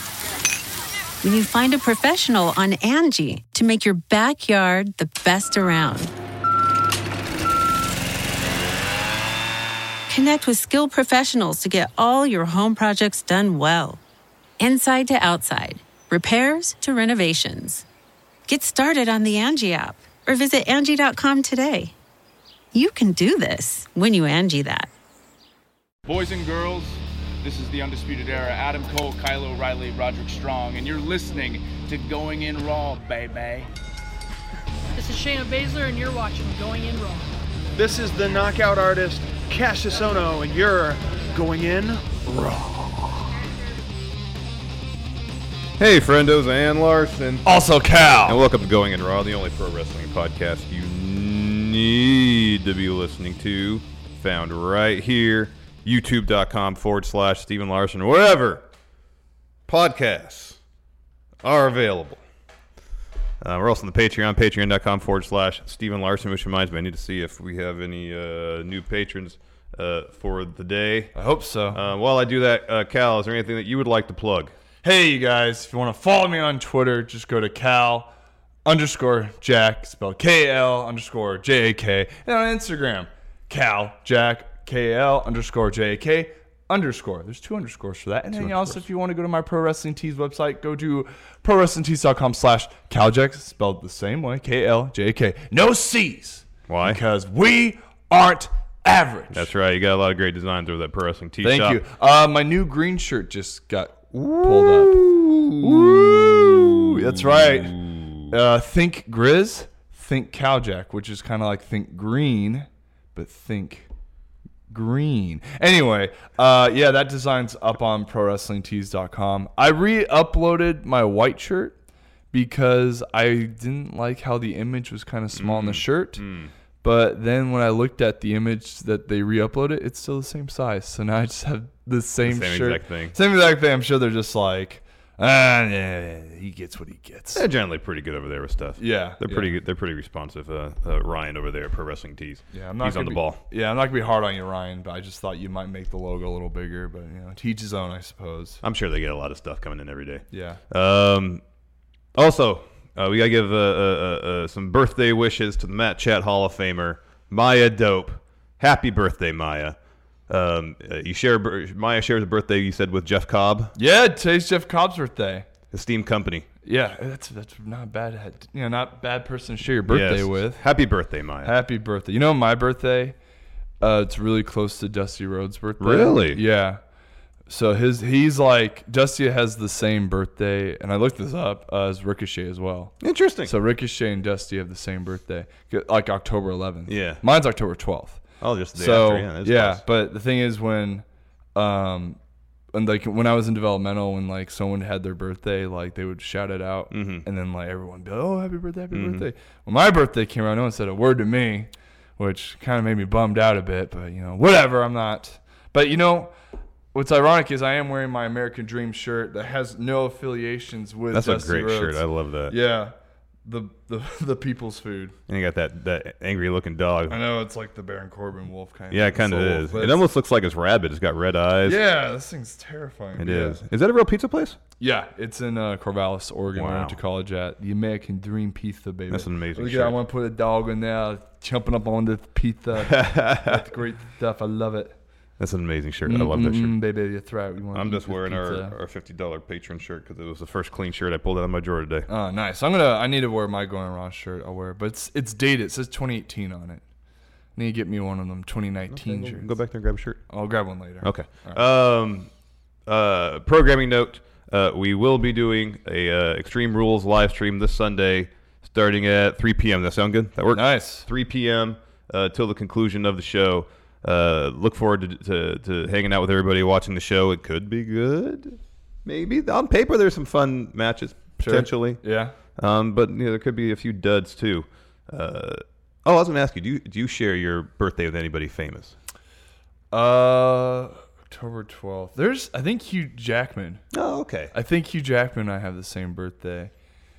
When you find a professional on Angie to make your backyard the best around. Connect with skilled professionals to get all your home projects done well. Inside to outside, repairs to renovations. Get started on the Angie app or visit Angie.com today. You can do this when you Angie that. Boys and girls, this is the Undisputed Era. Adam Cole, Kyle O'Reilly, Roderick Strong, and you're listening to Going In Raw, baby. This is Shayna Baszler, and you're watching Going In Raw. This is the knockout artist Cassius Ono, and you're going in raw. Hey, friendos, and Larson. Also, And Cal. welcome to Going In Raw, the only pro wrestling podcast you need to be listening to. Found right here, youtube.com forward slash Stephen Larson, wherever podcasts are available. Uh, we're also on the Patreon, patreon.com forward slash Stephen Larson, which reminds me, I need to see if we have any uh, new patrons uh, for the day. I hope so. Uh, while I do that, uh, Cal, is there anything that you would like to plug? hey, you guys, if you want to follow me on Twitter, just go to Cal underscore Jack, spelled K L underscore J A K, and on Instagram, Cal Jack K L underscore J A K underscore. There's two underscores for that. And then also, if you want to go to my Pro Wrestling Tees website, go to prowrestlingtees.com slash Cal Jack, spelled the same way, K L J A K. No C's. Why? Because we aren't average. That's right. You got a lot of great designs over that pro wrestling tee Thank shop. you. Uh, my new green shirt just got pulled up. Woo! That's right. Uh, think Grizz, think Cowjack, which is kind of like think green, but think green. Anyway, uh, yeah, that design's up on prowrestlingtees.com. I re-uploaded my white shirt because I didn't like how the image was kind of small in Mm-hmm. the shirt. Mm. But then when I looked at the image that they re-uploaded, it's still the same size. So now I just have the same, same shirt. exact thing. Same exact thing. I'm sure they're just like, ah, yeah, he gets what he gets. They're generally pretty good over there with stuff. Yeah, they're yeah. pretty. Good. They're pretty responsive. Uh, uh, Ryan over there, at pro wrestling tees. Yeah, I'm not. He's on gonna the be- ball. Yeah, I'm not gonna be hard on you, Ryan. But I just thought you might make the logo a little bigger. But you know, teach his own, I suppose. I'm sure they get a lot of stuff coming in every day. Yeah. Um, also, uh, we gotta give uh, uh, uh, uh, some birthday wishes to the Matt Chat Hall of Famer Maya Dope. Happy birthday, Maya. Um, uh, you share a bir- Maya shares a birthday. You said with Jeff Cobb, Yeah, today's Jeff Cobb's birthday. esteemed company. Yeah, that's that's not bad. You know, not bad person to share your birthday Yes. with. Happy birthday, Maya. Happy birthday. You know my birthday? Uh, it's really close to Dusty Rhodes' birthday. Really? Yeah. So his he's like Dusty has the same birthday, and I looked this up uh, as Ricochet as well. Interesting. So Ricochet and Dusty have the same birthday, G- like October 11th. Yeah. Mine's October 12th. oh, just the day so after. Yeah, that's yeah, close. but the thing is when, um, and like when I was in developmental, when like someone had their birthday, like they would shout it out, Mm-hmm. and then like everyone would be like, "Oh, happy birthday, happy birthday!" When my birthday came around, no one said a word to me, which kind of made me bummed out a bit. But you know, whatever. I'm not. But you know, what's ironic is I am wearing my American Dream shirt that has no affiliations with. that's Dusty a great shirt. Rhodes. I love that. yeah, the the the people's food. And you got that, that angry looking dog. I know it's like the Baron Corbin wolf kind of. Yeah, it kind of is. It almost looks like it's rabbit. It's got red eyes. Yeah, this thing's terrifying. It yeah. is. Is that a real pizza place? Yeah, it's in uh, Corvallis, Oregon. where I went Wow. to college at the American Dream Pizza, baby. That's an amazing Look at shirt. that. I want to put a dog in there, jumping up on the pizza. That's great stuff. I love it. That's an amazing shirt. I love that shirt. Mm, baby, that's right. We want I'm just wearing pizza. our, our $50 patron shirt because it was the first clean shirt I pulled out of my drawer today. Oh, nice. I'm gonna. I need to wear my Going Raw shirt. I'll wear, it, but it's it's dated. It says 2018 on it. I need to get me one of them 2019 Go- shirts. Go back there and grab a shirt. I'll grab one later. Okay. Um, uh, programming note: uh, We will be doing a uh, Extreme Rules live stream this Sunday, starting at 3 p.m. That sound good? That works. Nice. 3 p.m. Uh, till the conclusion of the show. Uh, look forward to, to, to hanging out with everybody, watching the show. It could be good. Maybe on paper, there's some fun matches potentially. Yeah. Um, but you know, there could be a few duds too. Uh, oh, I was going to ask you: Do you do you share your birthday with anybody famous? Uh, October 12th. There's I think Hugh Jackman. Oh, okay. I think Hugh Jackman and I have the same birthday,